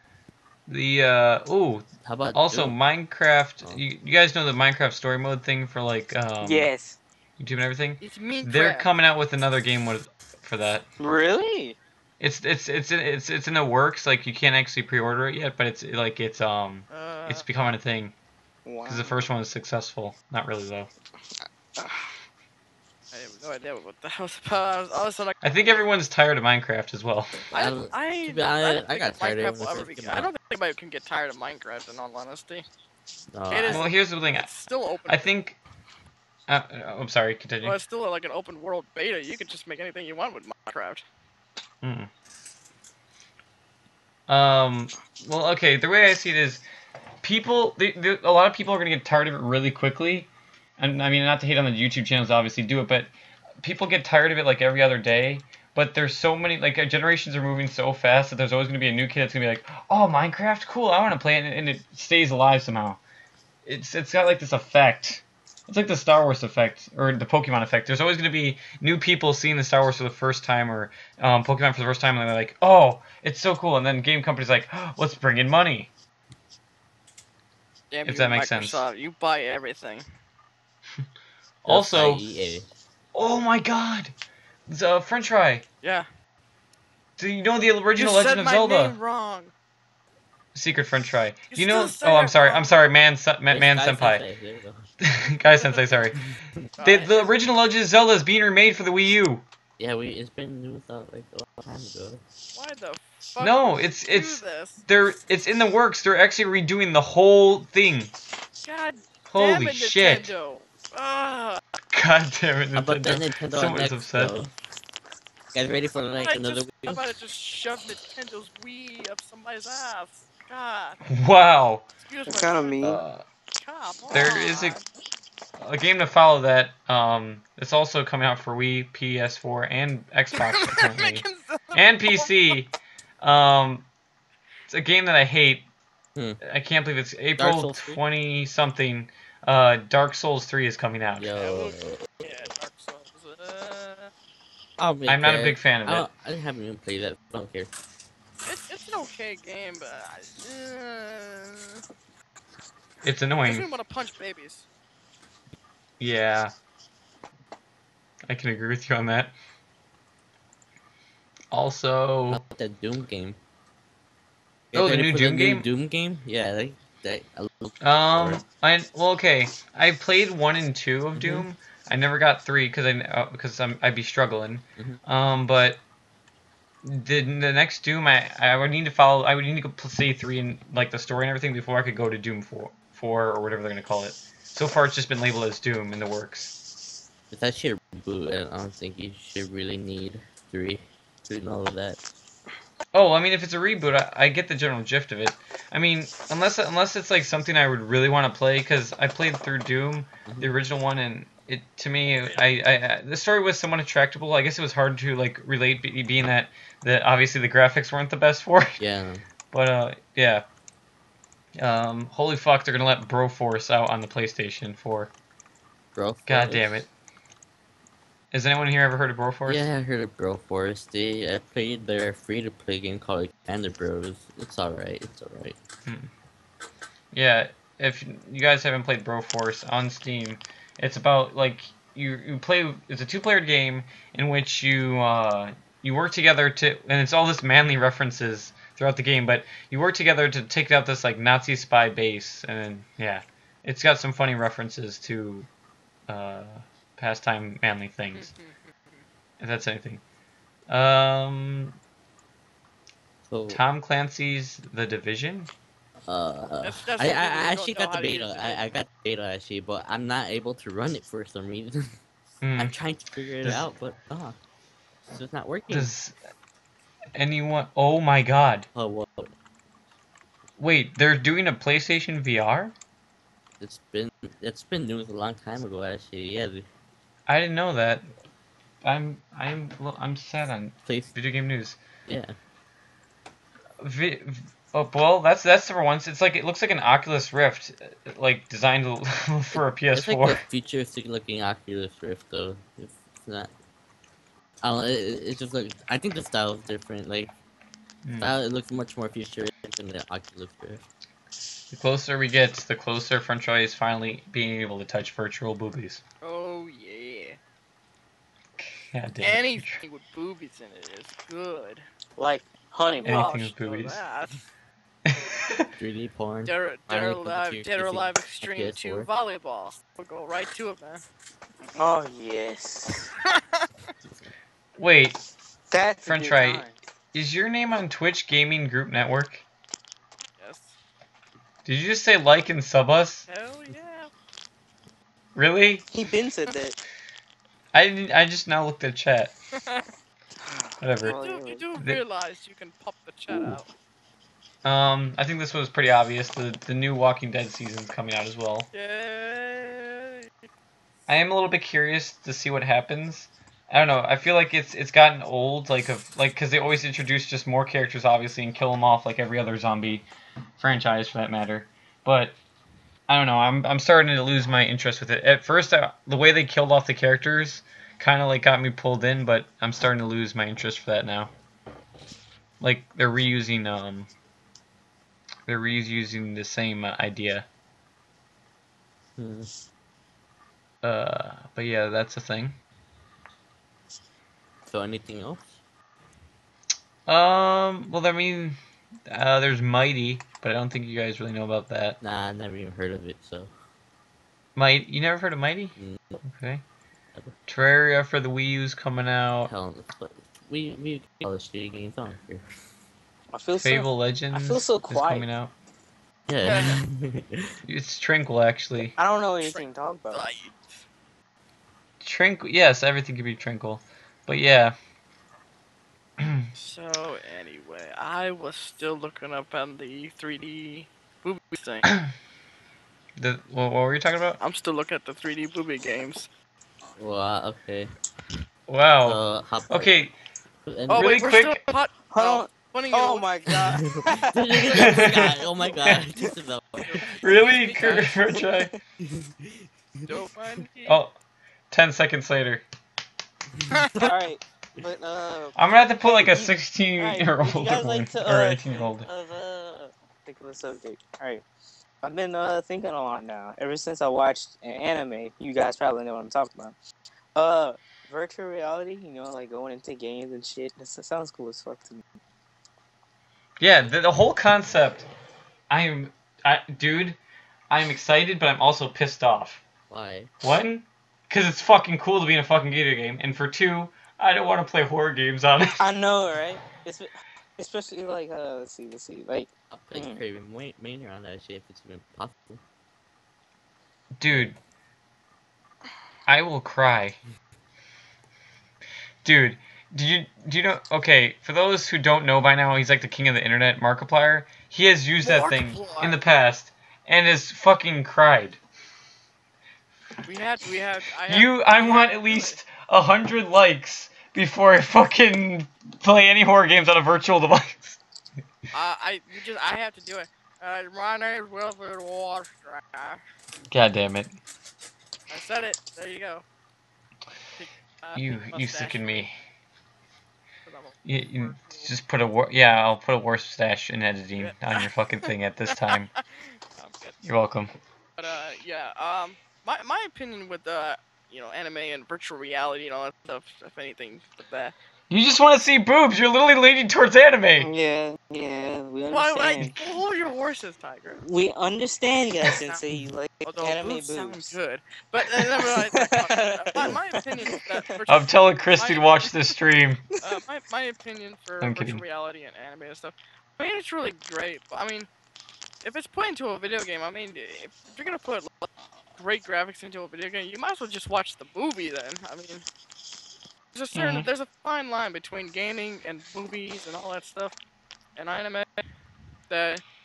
The uh ooh, How about also Doom? Minecraft Oh. you, you guys know the Minecraft story mode thing for like um yes. YouTube and everything? It's mean. They're coming out with another game with for that. Really? It's it's it's it's it's in the works. Like you can't actually pre-order it yet, but it's like it's um Uh, it's becoming a thing Wow. because the first one was successful. Not really though. I no idea what the hell was about. I was, all of a sudden, I think everyone's tired of Minecraft as well. I, I- I, I, to be honest, don't I think got tired of it Minecraft when will it ever first be. came I don't think anybody can get tired of Minecraft. In all honesty, No, it is- Well, here's the thing. it's still open. I think. Uh, uh, I'm sorry. Continue. well, it's still like an open world beta. You can just make anything you want with Minecraft. Mm. Um. Well, okay. The way I see it is, people. They, they, a lot of people are gonna get tired of it really quickly, and I mean, not to hate on the YouTube channels, obviously do it, but people get tired of it like every other day. But there's so many like generations are moving so fast that there's always gonna be a new kid that's gonna be like, oh, Minecraft, cool, I want to play it, and, and it stays alive somehow. It's it's got like this effect. It's like the Star Wars effect or the Pokemon effect. There's always going to be new people seeing the Star Wars for the first time or um, Pokemon for the first time, and they're like, "Oh, it's so cool!" And then game companies like, oh, "Let's bring in money." Damn If you, that makes sense. You buy everything. Also, EA. Oh my God, the French fry. Yeah. Do you know the original you Legend said of my Zelda? name wrong. Secret French fry. You you know? Oh, I'm sorry. wrong. I'm sorry, man. Se- man, man Guy senpai. Sensei, there we go. Guy sensei. Sorry. The, the original Legend of Zelda is being remade for the Wii U. Yeah, we it's been news out like a long time ago. Why the fuck? No, it's- it's- They're it's in the works. They're actually redoing the whole thing. God Holy damn it, shit! Nintendo. Ah, God damn it, How about that Nintendo. Nintendo Someone's next upset. though? Guys ready for like I another just, I'm about to just shove Nintendo's Wii up somebody's ass. God. Wow. Excuse That's my kind of French. mean. Uh, there is a a game to follow that. Um, it's also coming out for Wii, PS4, and Xbox apparently, and PC. Um, it's a game that I hate. Hmm. I can't believe it's April twenty something. Uh, Dark Souls three is coming out. Yo, Yeah, Dark Souls. Uh, I'll make I'm not a big fan of it. don't, I haven't even played that. I don't care. it's, it's an okay game, but I, uh, It's makes me annoying. want to punch babies. Yeah. I can agree with you on that. How Also, about that Doom game? Oh, the new for Doom new game? Doom game? Yeah, like that. I look Um. I well, okay. I played one and two of Mhm. Doom. I never got three because I uh, because I'm I'd be struggling. Mhm. Um, but the the next Doom, I I would need to follow. I would need to go pl- see three and like the story and everything before I could go to Doom four four or whatever they're gonna call it. So far, it's just been labeled as Doom in the works. If that shit reboot, I don't think you should really need three to know that. Oh, I mean, if it's a reboot, I, I get the general gist of it. I mean, unless unless it's like something I would really want to play, because I played through Doom, the original one, and it to me, I, I, I the story was somewhat attractable. I guess it was hard to like relate, being that that obviously the graphics weren't the best for it. Yeah. But uh, yeah. Um, holy fuck, they're gonna let Broforce out on the PlayStation 4. Bro. God damn it. Has anyone here ever heard of Broforce? Yeah, I heard of Broforce. They I played their free to play game called Panda Bros. It's alright. It's alright. Yeah, if you guys haven't played Broforce on Steam, it's about like you you play. It's a two-player game in which you uh, you work together to, and it's all this manly references throughout the game. But you work together to take out this like Nazi spy base, and yeah, it's got some funny references to uh, pastime manly things. if that's anything. Um, So Tom Clancy's The Division. uh, That's- that's I, I, I actually know got the how beta. I, I got the beta actually, but I'm not able to run it for some reason. Hmm. I'm trying to figure it Does- out, but uh, it's just not working. Does anyone? Oh my God! Oh well, Wait, they're doing a PlayStation VR? it's been it's been news a long time ago actually. Yeah, the I didn't know that. I'm I'm I'm sad on place. video game news. Yeah, Vi- oh well, that's that's for once. It's like it looks like an Oculus Rift, uh, like designed for a PS4. it's like PS4. a futuristic looking Oculus Rift though. It's not. I. It, it- it's just like I think the style is different. Like Hmm. style, it looks much more futuristic than the Oculus Rift. The closer we get, the closer French Fry is finally being able to touch virtual boobies. Oh yeah. God damn. Anything with boobies in it is good. Like honey Anything with boobies. 3D porn. Dead, Finally dead put the alive, dead or alive extreme two PS4. volleyball. We'll go right to it, man. Oh yes. Wait, That's French good fry. is your name on Twitch Gaming Group Network? Yes. Did you just say like and sub us? Hell yeah. Really? He been said that. I didn't, I just now looked at chat. Whatever. You, do, you do The- realize you can pop the chat out. Um, I think this was pretty obvious. The the new Walking Dead season's coming out as well. Yay. I am a little bit curious to see what happens. I don't know. I feel like it's it's gotten old, like of like because they always introduce just more characters, obviously, and kill them off like every other zombie franchise for that matter. But I don't know. I'm I'm starting to lose my interest with it. At first, I, the way they killed off the characters kind of like got me pulled in, but I'm starting to lose my interest for that now. Like they're reusing um. They're reusing the same uh, idea. Hmm. Uh, but yeah, that's a thing. So anything else? Um, well, I mean, uh, there's Mighty, but I don't think you guys really know about that. Nah, I never even heard of it. So Might, you never heard of Mighty? mm, Okay. Never. Terraria for the Wii U's coming out. hell, but we we all the shitty games on here. I feel so. Fable Legends feel so is quiet. coming out. Yeah. It's Tranquil, actually. I don't know anything to talk about. Tranquil, yes, everything could be Tranquil. But yeah. So anyway, I was still looking up on the 3D booby thing. the what, what were you talking about? I'm still looking at the 3D booby games. well, uh, okay. Wow. Uh, okay, and- Oh Really wait, we're quick- still hot. Hold oh, Oh my god. oh my god! Oh my god! This is a- really, Kurt try. Don't mind me. Oh, 10 seconds later. Alright. But uh I'm gonna have to put like a 16 alright, year old guys like to, or uh, 18 year old. uh, uh think of the subject. Alright. I've been uh thinking a lot now. Ever since I watched an anime, you guys probably know what I'm talking about. Uh virtual reality, you know, like going into games and shit. This sounds cool as fuck to me. Yeah, the, the whole concept. I am, I, dude. I'm excited, but I'm also pissed off. Why? One, because it's fucking cool to be in a fucking video game, and for two, I don't want to play horror games on it. I know, right? It's, especially like uh, let's see, let's see, like I'll play Mm. Craven Ma- Mania on that shit if it's even possible. Dude, I will cry. Dude, do you do you know? Okay, for those who don't know by now, he's like the king of the internet, Markiplier. He has used that thing in the past and has fucking cried. We had, we had. I had, You, I want at least a hundred likes before I fucking play any horror games on a virtual device. Uh, I you just, I have to do it. Uh, my name is Wilfred Water. God damn it! I said it. There you go. Uh, You, you mustache. sicken me. You, you just put a yeah, I'll put a worse stash in editing on your fucking thing at this time. I'm good. You're welcome. But uh, yeah. Um, my my opinion with uh, you know, anime and virtual reality and all that stuff. If anything, with that. You just want to see boobs. You're literally leaning towards anime. yeah, yeah, we Why? Why? understand. Hold your horses, Tiger. We understand, guys, Sensei. You like Although anime boobs sound boobs. good, but uh, never mind. my, my opinion is that I'm telling Christy to watch this stream. uh, my my opinion for I'm virtual kidding. reality and anime and stuff. I mean, it's really great. But, I mean, if it's put into a video game, I mean, if you're gonna put like, great graphics into a video game, you might as well just watch the movie then. I mean, there's a certain Mhm. there's a fine line between gaming and movies and all that stuff, and anime. That